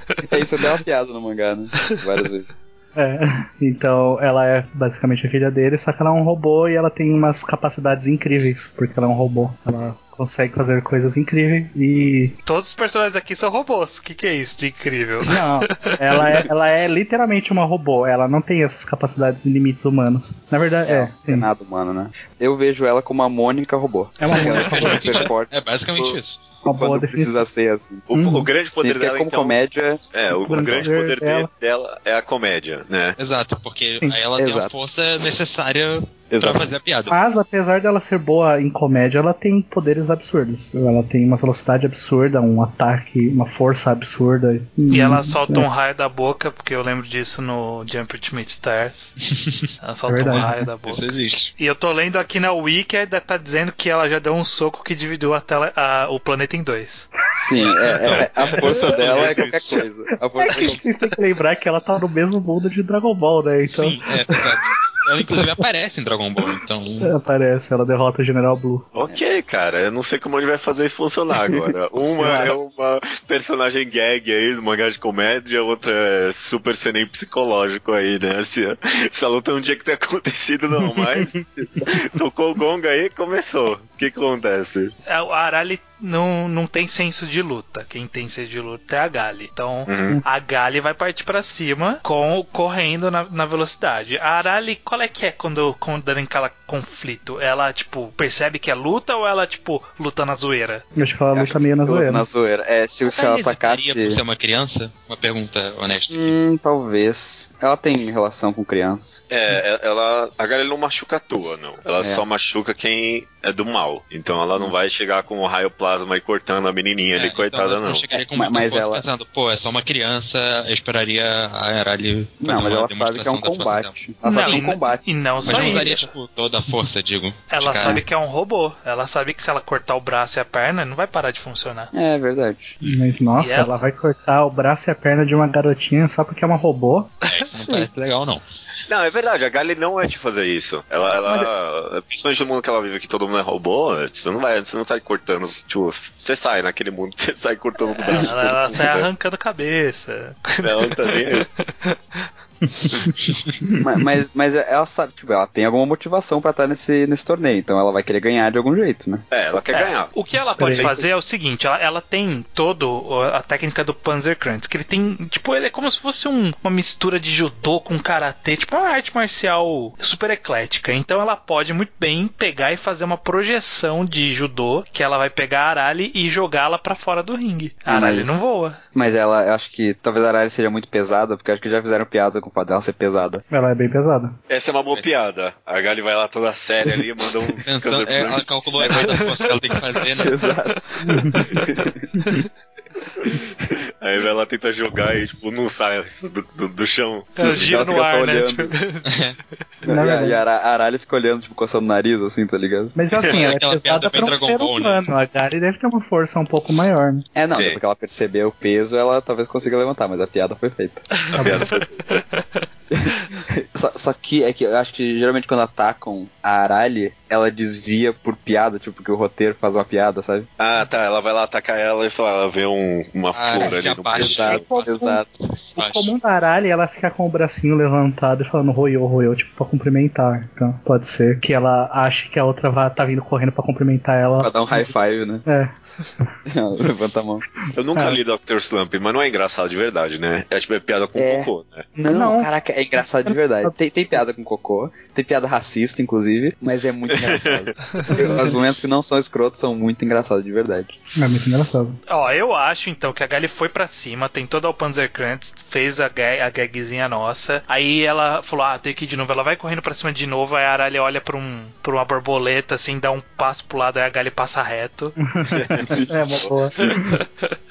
É isso, até uma piada no mangá, né? Várias vezes. É, então ela é basicamente a filha dele, só que ela é um robô e ela tem umas capacidades incríveis, porque ela é um robô. Ela consegue fazer coisas incríveis e. todos os personagens aqui são robôs. O que, que é isso de incrível? Não, ela é, ela é literalmente uma robô, ela não tem essas capacidades e limites humanos. Na verdade, é. Não tem sim. nada humano, né? Eu vejo ela como a Mônica robô. É uma Mônica Ela é super forte É basicamente isso. Uma boa quando definição. precisa ser assim. O, Hum. o grande poder Sim, porque dela como então, comédia, É, o, o grande grande poder poder de- dela- dela... é a comédia, né? Exato, porque Sim, aí ela tem a exato. força necessária pra Exato. fazer a piada. Mas, apesar dela ser boa em comédia, ela tem poderes absurdos. Ela tem uma velocidade absurda, um ataque, uma força absurda. E Hum, ela solta um raio da boca, porque eu lembro disso no Jump Ultimate Stars. Ela solta um Verdade. raio da Ah, boca. Isso existe. E eu tô lendo aqui na Wiki, ainda tá dizendo que ela já deu um soco que dividiu a tela- a- o planeta em dois. Sim, é- é- a força dela é qualquer coisa. A É força que vocês têm que lembrar que ela tá no mesmo mundo de Dragon Ball, né? Então Sim, é, exato. Ela inclusive aparece em Dragon Ball, então. É. é, aparece, ela derrota o General Blue. Ok, cara, eu não sei como ele vai fazer isso funcionar agora. Uma é uma personagem gag aí, do mangá de comédia, a outra é super cenário psicológico aí, né? Se, essa luta não tinha que ter acontecido, não, mas tocou o gonga aí e começou. O que que acontece? A a Arali não, não tem senso de luta. Quem tem senso de luta é a Gali. Então Hum. Uhum. a Gali vai partir pra cima com correndo na, na velocidade. A Arali, qual é que é quando, quando dando aquela conflito? Ela, tipo, percebe que é luta ou ela, tipo, luta na zoeira? Eu Acho que ela Acho luta meio na zoeira. Na zoeira. É, se, se ela Ela atacasse. hesitaria por ser um uma criança? Uma pergunta honesta aqui. Hum, talvez. Ela tem relação com criança. É, ela. A galera não machuca à toa, não. Ela É. só machuca quem é do mal. Então ela não vai chegar com o raio plasma e cortando a menininha É, ali, então, coitada, eu não. chegaria com Mas- muito mas força ela- pensando, pô, é só uma criança, eu esperaria a Arali fazer Não, mas uma ela sabe demonstração que é um da força dela. combate. Ela sabe que é um e- combate. E não Mas só não usaria, isso. tipo, toda a força, digo. Ela de cara. sabe que é um robô. Ela sabe que se ela cortar o braço e a perna, não vai parar de funcionar. É verdade. Mas nossa, E ela? ela vai cortar o braço e a perna de uma garotinha só porque é uma robô. É, isso não parece legal, não. Não, é verdade, a Gali não é de fazer isso. Ela, ela principalmente no mundo que ela vive, que todo mundo é robô, você não vai, você não sai cortando, tipo, você sai naquele mundo, você sai cortando o braço. de Ela, todo ela mundo, sai né? arrancando cabeça. Não, não tá nem aí. Ma- mas, mas ela sabe, tipo, ela tem alguma motivação pra estar nesse, nesse torneio, então ela vai querer ganhar de algum jeito, né? É, ela quer É, ganhar. O que ela pode Peraí. fazer é o seguinte: ela, ela tem todo a técnica do Panzerkranz, que ele tem, tipo, ele é como se fosse um- uma mistura de judô com karatê, tipo uma arte marcial super eclética. Então ela pode muito bem pegar e fazer uma projeção de judô, que ela vai pegar a Arali e jogá-la pra fora do ringue. A Ah, Arali mas- não voa. Mas ela, eu acho que talvez a Arari seja muito pesada, porque eu acho que já fizeram piada com o padrão ser pesada. Ela é bem pesada. Essa é uma boa piada. A Gali vai lá toda séria ali, manda um. Pensando, é, ela counterpunch. calculou errado a força que ela tem que fazer, né? Exato. Aí vai lá tenta jogar e, tipo, não sai do, do- do chão. Ela gira ela no fica só ar, né? olhando. Tipo, E Na a, verdade. e a Ara- a Arali fica olhando, tipo, coçando o nariz, assim, tá ligado? Mas assim, ela é Aquela pesada piada bem pra um Dragon ser Ball, né? humano. A Gary deve ter uma força um pouco maior. né? É, não, Sim. depois que ela percebeu o peso, ela talvez consiga levantar, mas a piada foi feita. A piada foi- Só, só que é que eu acho que geralmente quando atacam a Arali, ela desvia por piada, tipo, porque o roteiro faz uma piada, sabe? Ah, tá. Ela vai lá atacar ela e só ela vê um, uma Ah, flor se ali no abaixa. peito. Exato, Pode- exato. O Acho. comum da Arali, um ela fica com o bracinho levantado e falando roiô, roiô, tipo, pra cumprimentar. Então, pode ser que ela ache que a outra vá, tá vindo correndo pra cumprimentar Pra ela. dar um high five, né? É, Levanta a mão. Eu nunca Ah. li Dr. Slump, mas não é engraçado de verdade, né? É tipo é piada com É. cocô, né? Não, Não. caraca, é engraçado de verdade. Tem, tem piada com cocô, tem piada racista, inclusive, mas é muito engraçado. Os momentos que não são escrotos são muito engraçados de verdade. é muito engraçado. Ó, eu acho então que a Gali foi pra cima, tentou dar o Panzerkranz, fez a, ga- a gagzinha nossa. Aí ela falou: Ah, tem que ir de novo. Ela vai correndo pra cima de novo. Aí a Aralha olha pra, um, pra uma borboleta, assim, dá um passo pro lado. Aí a Gali passa reto. É, uma boa.